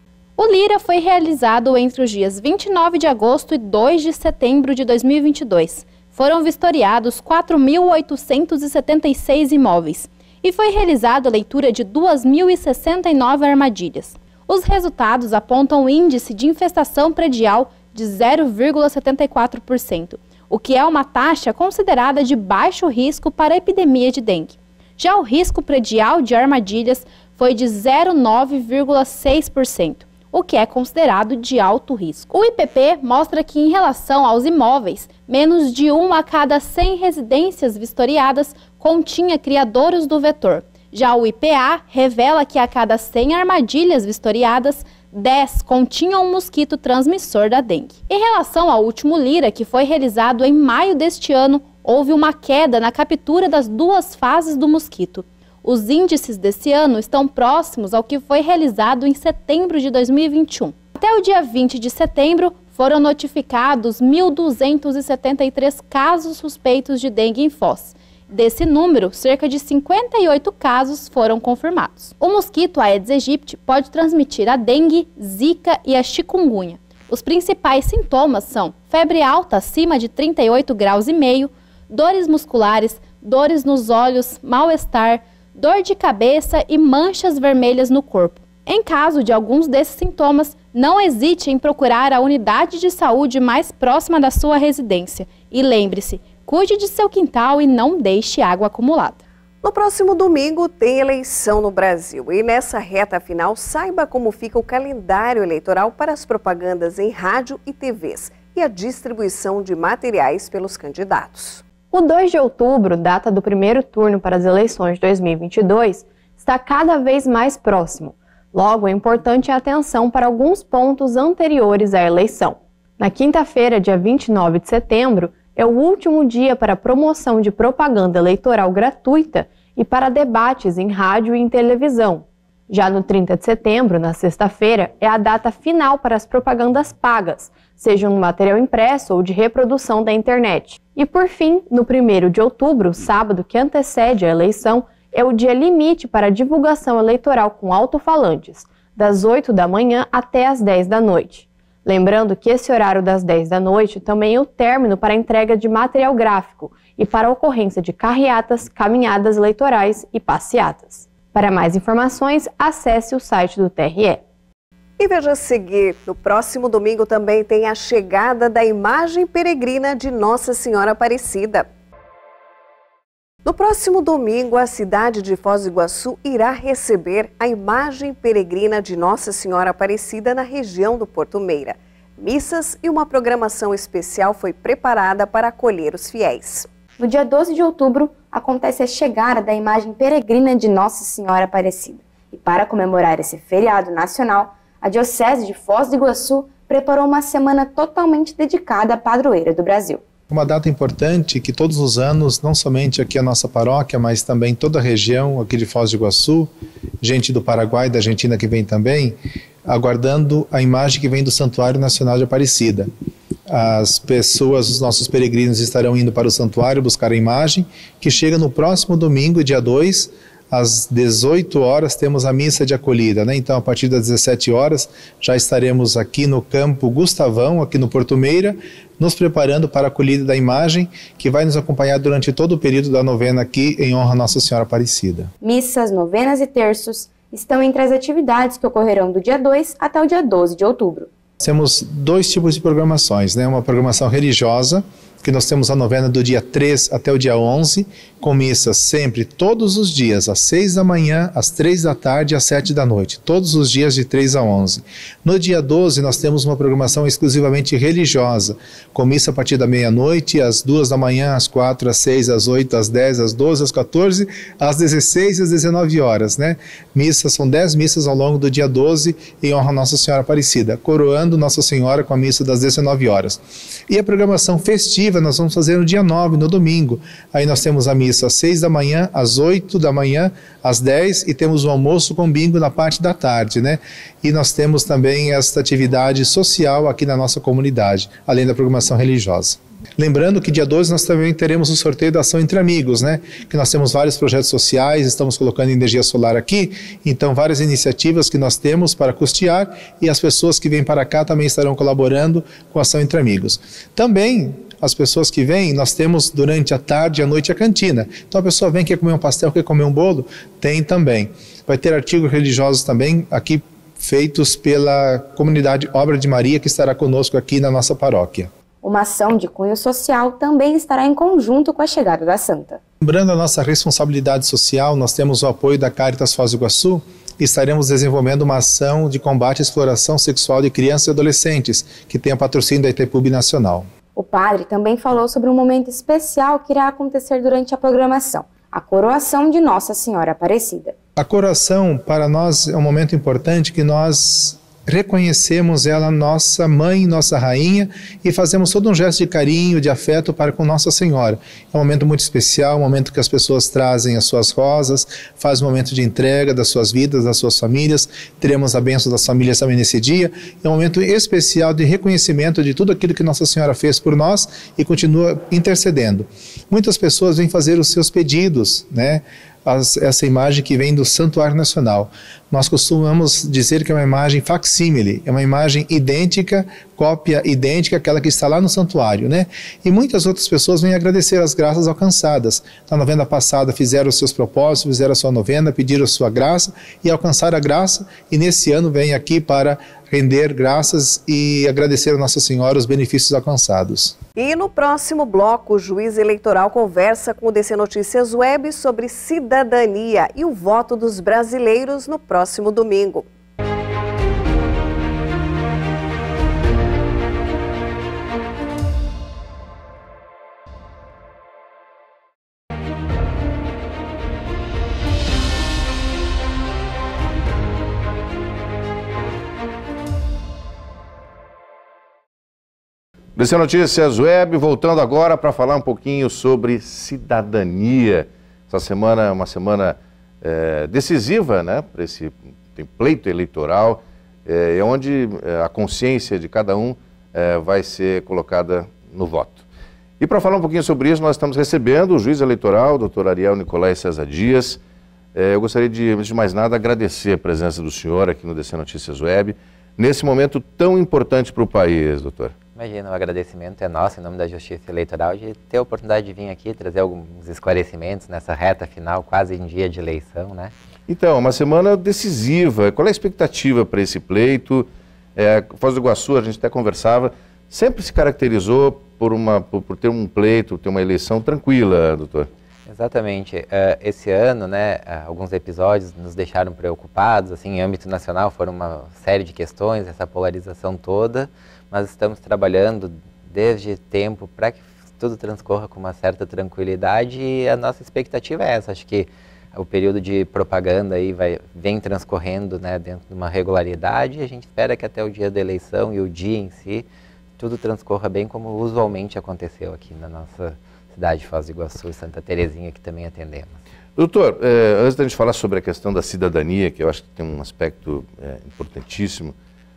O Lira foi realizado entre os dias 29 de agosto e 2 de setembro de 2022. Foram vistoriados 4.876 imóveis e foi realizada a leitura de 2.069 armadilhas. Os resultados apontam um índice de infestação predial de 0,74%, o que é uma taxa considerada de baixo risco para a epidemia de dengue. Já o risco predial de armadilhas foi de 0,9,6% o que é considerado de alto risco. O IPP mostra que, em relação aos imóveis, menos de um a cada 100 residências vistoriadas continha criadouros do vetor. Já o IPA revela que a cada 100 armadilhas vistoriadas, 10 continham um mosquito transmissor da dengue. Em relação ao último Lira, que foi realizado em maio deste ano, houve uma queda na captura das duas fases do mosquito. Os índices desse ano estão próximos ao que foi realizado em setembro de 2021. Até o dia 20 de setembro, foram notificados 1.273 casos suspeitos de dengue em Foz. Desse número, cerca de 58 casos foram confirmados. O mosquito Aedes aegypti pode transmitir a dengue, zika e a chikungunya. Os principais sintomas são febre alta acima de 38 graus e meio, dores musculares, dores nos olhos, mal-estar, dor de cabeça e manchas vermelhas no corpo. Em caso de alguns desses sintomas, não hesite em procurar a unidade de saúde mais próxima da sua residência. E lembre-se, cuide de seu quintal e não deixe água acumulada. No próximo domingo tem eleição no Brasil e nessa reta final saiba como fica o calendário eleitoral para as propagandas em rádio e TVs e a distribuição de materiais pelos candidatos. O 2 de outubro, data do primeiro turno para as eleições de 2022, está cada vez mais próximo. Logo, é importante a atenção para alguns pontos anteriores à eleição. Na quinta-feira, dia 29 de setembro, é o último dia para promoção de propaganda eleitoral gratuita e para debates em rádio e em televisão. Já no 30 de setembro, na sexta-feira, é a data final para as propagandas pagas, sejam no material impresso ou de reprodução da internet. E por fim, no 1 de outubro, sábado que antecede a eleição, é o dia limite para a divulgação eleitoral com alto-falantes, das 8 da manhã até as 10 da noite. Lembrando que esse horário das 10 da noite também é o término para a entrega de material gráfico e para a ocorrência de carreatas, caminhadas eleitorais e passeatas. Para mais informações, acesse o site do TRE. E veja a seguir, no próximo domingo também tem a chegada da imagem peregrina de Nossa Senhora Aparecida. No próximo domingo, a cidade de Foz do Iguaçu irá receber a imagem peregrina de Nossa Senhora Aparecida na região do Porto Meira. Missas e uma programação especial foi preparada para acolher os fiéis. No dia 12 de outubro, acontece a chegada da imagem peregrina de Nossa Senhora Aparecida. E para comemorar esse feriado nacional, a Diocese de Foz do Iguaçu preparou uma semana totalmente dedicada à padroeira do Brasil. Uma data importante que todos os anos, não somente aqui a nossa paróquia, mas também toda a região aqui de Foz do Iguaçu, gente do Paraguai, da Argentina que vem também, aguardando a imagem que vem do Santuário Nacional de Aparecida. As pessoas, os nossos peregrinos estarão indo para o santuário buscar a imagem, que chega no próximo domingo, dia 2, às 18 horas temos a missa de acolhida, né? Então, a partir das 17 horas, já estaremos aqui no campo Gustavão, aqui no Porto Meira, nos preparando para a acolhida da imagem, que vai nos acompanhar durante todo o período da novena aqui em honra a Nossa Senhora Aparecida. Missas, novenas e terços estão entre as atividades que ocorrerão do dia 2 até o dia 12 de outubro. Temos dois tipos de programações, né? Uma programação religiosa, que nós temos a novena do dia 3 até o dia 11, com missa sempre, todos os dias, às 6 da manhã, às 3 da tarde e às 7 da noite, todos os dias de 3 a 11. No dia 12, nós temos uma programação exclusivamente religiosa, com missa a partir da meia-noite, às 2 da manhã, às 4, às 6, às 8, às 10, às 12, às 14, às 16 e às 19 horas, né? Missas, são 10 missas ao longo do dia 12 em honra a Nossa Senhora Aparecida, coroando Nossa Senhora com a missa das 19 horas. E a programação festiva nós vamos fazer no dia 9, no domingo. Aí nós temos a missa às 6 da manhã, às 8 da manhã, às 10 e temos o almoço com bingo na parte da tarde, né? E nós temos também esta atividade social aqui na nossa comunidade, além da programação religiosa. Lembrando que dia 12 nós também teremos o sorteio da ação entre amigos, né? Que nós temos vários projetos sociais, estamos colocando energia solar aqui, então várias iniciativas que nós temos para custear e as pessoas que vêm para cá também estarão colaborando com a ação entre amigos. Também as pessoas que vêm, nós temos durante a tarde e a noite a cantina. Então a pessoa vem, quer comer um pastel, quer comer um bolo, tem também. Vai ter artigos religiosos também aqui feitos pela comunidade Obra de Maria que estará conosco aqui na nossa paróquia. Uma ação de cunho social também estará em conjunto com a chegada da Santa. Lembrando a nossa responsabilidade social, nós temos o apoio da Caritas Foz do Iguaçu e estaremos desenvolvendo uma ação de combate à exploração sexual de crianças e adolescentes, que tem a patrocínio da Itaipubi Nacional. O padre também falou sobre um momento especial que irá acontecer durante a programação, a coroação de Nossa Senhora Aparecida. A coroação para nós é um momento importante que nós reconhecemos ela nossa mãe, nossa rainha e fazemos todo um gesto de carinho, de afeto para com Nossa Senhora. É um momento muito especial, um momento que as pessoas trazem as suas rosas, faz um momento de entrega das suas vidas, das suas famílias. Teremos a bênção das famílias também nesse dia. É um momento especial de reconhecimento de tudo aquilo que Nossa Senhora fez por nós e continua intercedendo. Muitas pessoas vêm fazer os seus pedidos, né? As, essa imagem que vem do Santuário Nacional. Nós costumamos dizer que é uma imagem facsímile, é uma imagem idêntica, cópia idêntica àquela que está lá no santuário, né? E muitas outras pessoas vêm agradecer as graças alcançadas. Na novena passada fizeram os seus propósitos, fizeram a sua novena, pediram a sua graça e alcançaram a graça, e nesse ano vêm aqui para render graças e agradecer a Nossa Senhora os benefícios alcançados. E no próximo bloco, o juiz eleitoral conversa com o DC Notícias Web sobre cidadania e o voto dos brasileiros no próximo domingo. DC Notícias Web, voltando agora para falar um pouquinho sobre cidadania. Essa semana é uma semana é, decisiva né, para esse pleito eleitoral, é, onde é, a consciência de cada um é, vai ser colocada no voto. E para falar um pouquinho sobre isso, nós estamos recebendo o juiz eleitoral, doutor Ariel Nicolai César Dias. É, eu gostaria de, antes de mais nada, agradecer a presença do senhor aqui no DC Notícias Web, nesse momento tão importante para o país, doutor. Imagina, o agradecimento é nosso, em nome da Justiça Eleitoral, de ter a oportunidade de vir aqui trazer alguns esclarecimentos nessa reta final, quase em dia de eleição, né? Então, uma semana decisiva. Qual é a expectativa para esse pleito? É, Foz do Iguaçu, a gente até conversava, sempre se caracterizou por, uma, por, por ter um pleito, ter uma eleição tranquila, doutor. Exatamente. Uh, esse ano, né, uh, alguns episódios nos deixaram preocupados, assim, em âmbito nacional foram uma série de questões, essa polarização toda, mas estamos trabalhando desde tempo para que tudo transcorra com uma certa tranquilidade e a nossa expectativa é essa. Acho que o período de propaganda aí vai, vem transcorrendo né, dentro de uma regularidade e a gente espera que até o dia da eleição e o dia em si tudo transcorra bem como usualmente aconteceu aqui na nossa cidade de Foz do Iguaçu e Santa Terezinha que também atendemos. Doutor, eh, antes da gente falar sobre a questão da cidadania, que eu acho que tem um aspecto eh, importantíssimo,